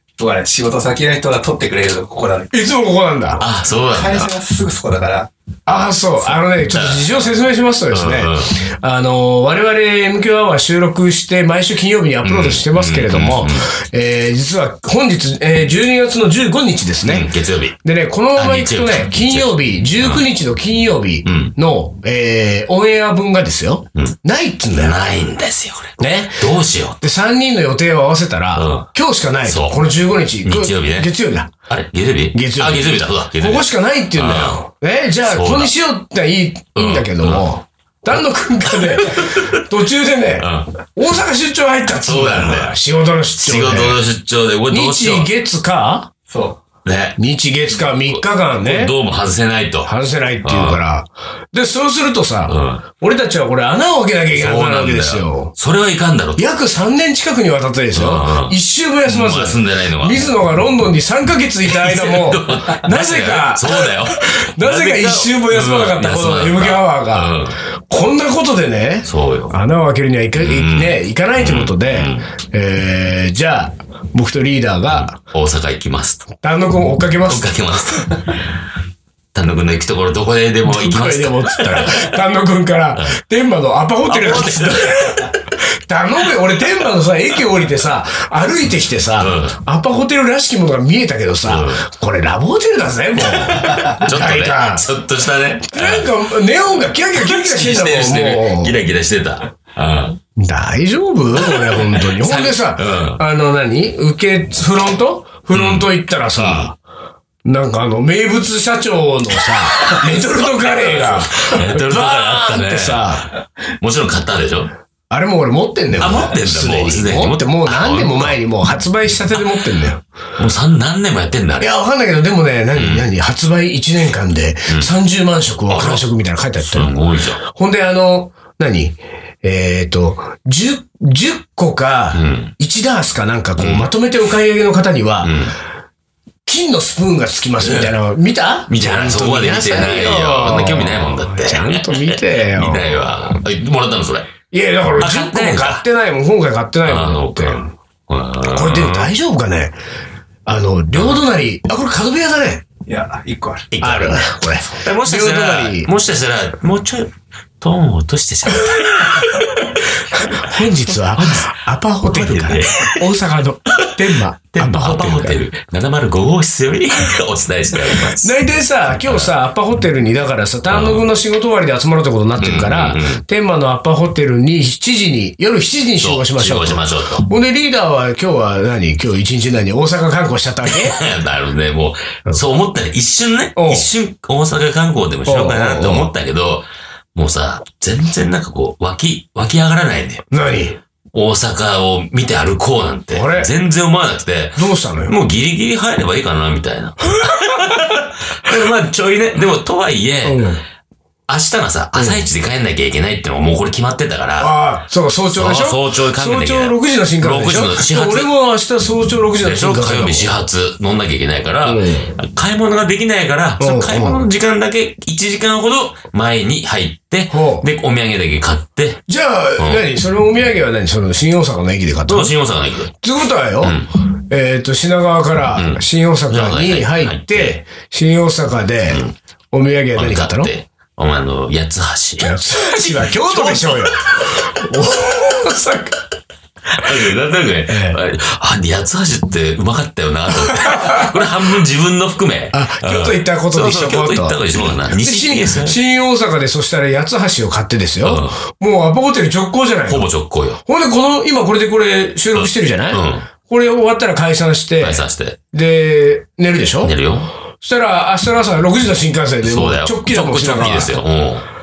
僕はね、仕事先の人が取ってくれるとここだね。いつもここなんだ。あ、そうなん会だ社。がすぐそこだから。ああ、そう。あのね、ちょっと事情を説明しますとですねうんうん、あの、我々 MQ アワー収録して、毎週金曜日にアップロードしてますけれども、えー実は本日、えー12月の15日ですうんね。月曜日。でね、このまま行くとあね、日曜日金曜日、19日の金曜日の、えーオンエア分がですよ、ないっつうんだよ。ないんですよ、これ。ね。どうしよう。で、3人の予定を合わせたら、うん今日しかないそと。うこの15日。日曜日ね月曜日だ。あれ月曜日月曜日あ、月曜日だ。そうだ、月こ曜日こ。しかないって言うんだよ。ね、じゃあ、そうだここにしようっていい、んいいんだけども、丹野くんが ね、途中でね、大阪出張入ったっつうんだそうよ。なんだよ仕事の出仕張事で。の出張で、これどうしよ日月かそう。ね。日月か3日間ね。どうも外せないと。外せないって言うから。で、そうするとさ、俺たちはこれ穴を開けなきゃいけなくなるわけですよ。それはいかんだろう。約3年近くにわたってですよう。ん一週も休まず。休んでないのは。、水野がロンドンに3ヶ月いた間も なぜか、そうだよ。 なぜか一周も休まなかった、この MK アワーうんが。こんなことでね、そうよ。穴を開けるにはいか,、ね、いかないということで、えー、じゃあ、僕とリーダーが、大阪行きますと。丹野くんを追っかけま追っす。かけます。 丹野くんの行くところどこへでも行きこまれすでと。もっつったら、丹野くんから、天満のアパホテルだっつった。頼むよ、俺天満のさ、駅降りてさ、歩いてきてさ、うアパホテルらしきものが見えたけどさ、これラブホテルだぜ、もう。 ちょっとね体感、ちょっとしたね。なんか、ネオンがキラキラキラキラ してしるしてんだてもん、もる。ギラギラしてた。うん。う。大丈夫これ、本当に。 ほんでさ、うあの何、受け、フロントフロント行ったらさ、なんかあの、名物社長の さ、レトルトカレーが、レトルトカレーあったねバーンってさ、もちろん買ったでしょあれもう俺持ってんだよ。あもう持ってんだすでもうすでにに。持って、もう何年も前にもう発売したてで持ってんだよ。もう三、何年もやってんだ、あ いれ。や、わかんないけど、でもね、何、何、発売1年間で30万食を完食みたいなの書いてあったすよ。ごいじゃん。ほんで、あの、何えっ、と、10、10個か、1ダースかなんかこう、まとめてお買い上げの方には、金のスプーンがつきますみたいなの、見た見てない。そこまで見てないよ。そんな興味ないもんだって。ちゃんと 見てよ見。ないわ。えもらったのそれ。いや、だからあ買10っ個てないもんだ買ってないもん、今回買ってないあもんだの、って。うんこれでも大丈夫かねあの、両隣、あ、これ角部屋だね。いや、一個ある。一個あるね、これ。えもしかした両隣ら、もしかしたら、もうちょい、トーンを落としてしまっ本日は、アパホテルから、大阪 の天満て、アアパホパテルホからテ。ル705号室よりお伝えしております。大体さ、今日さ、アッパホテルに、だからさ、丹野君の仕事終わりで集まるってことになってるからうんうんう、天満のアッパホテルに7時に、夜7時に集合しましょう集合と。しましょうと。ほんで、リーダーは今日は何今日一日何大阪観光しちゃ ったわけなるほどね、もう、そう思ったね。一瞬ねおう、一瞬大阪観光でもしようかなって思ったけど、もうさ、全然なんかこう、湧き、湧き上がらないんだよ。何大阪を見て歩こうなんてあれ、全然思わなくて、どうしたのよもうギリギリ入ればいいかな、みたいな。 でもまあ、ちょいね、でもとはいえ、うん。明日のさ、朝一で帰んなきゃいけないってのはもうこれ決まってたから、ああ、そうか、早朝でしょそう早朝帰ん早なき朝ゃいけない6時の新幹線でしょ6時の始発俺も明日早朝6時のでし新ょ幹線火だ曜もん日始発乗んなきゃいけないからうん、買い物ができないから、うんその買い物の時間だけ1時間ほど前に入ってほ、うで、お土産だけ買って、じゃあ、ん何そのお土産は何その新大阪の駅で買ったどのうって新大阪の駅で。ことはよ、えっ、と、品川から新大阪に入っうんて、新大阪で、お土産は何買ったの買ってお前あの、八つ橋。八つ橋は京都でしょうよ。大阪。なんとなくね、あ、八つ橋ってうまかったよな、と 思って。これ半分自分の含め。あ京都行ったことにしとこうとそうそう京都行ったことにしとこうかな。で西行き新ですね新大阪でそしたら八つ橋を買ってですよ。もうアパホテル直行じゃないほの。ぼ直行よ。ほんで、この、今これでこれ収録してるじゃない、うんこれ終わったら解散して解、散して。で、寝るでしょ寝るよ。そしたら明日の朝6時の新幹線で、そうだよ。直帰だもん、直帰直帰ですよ。うん。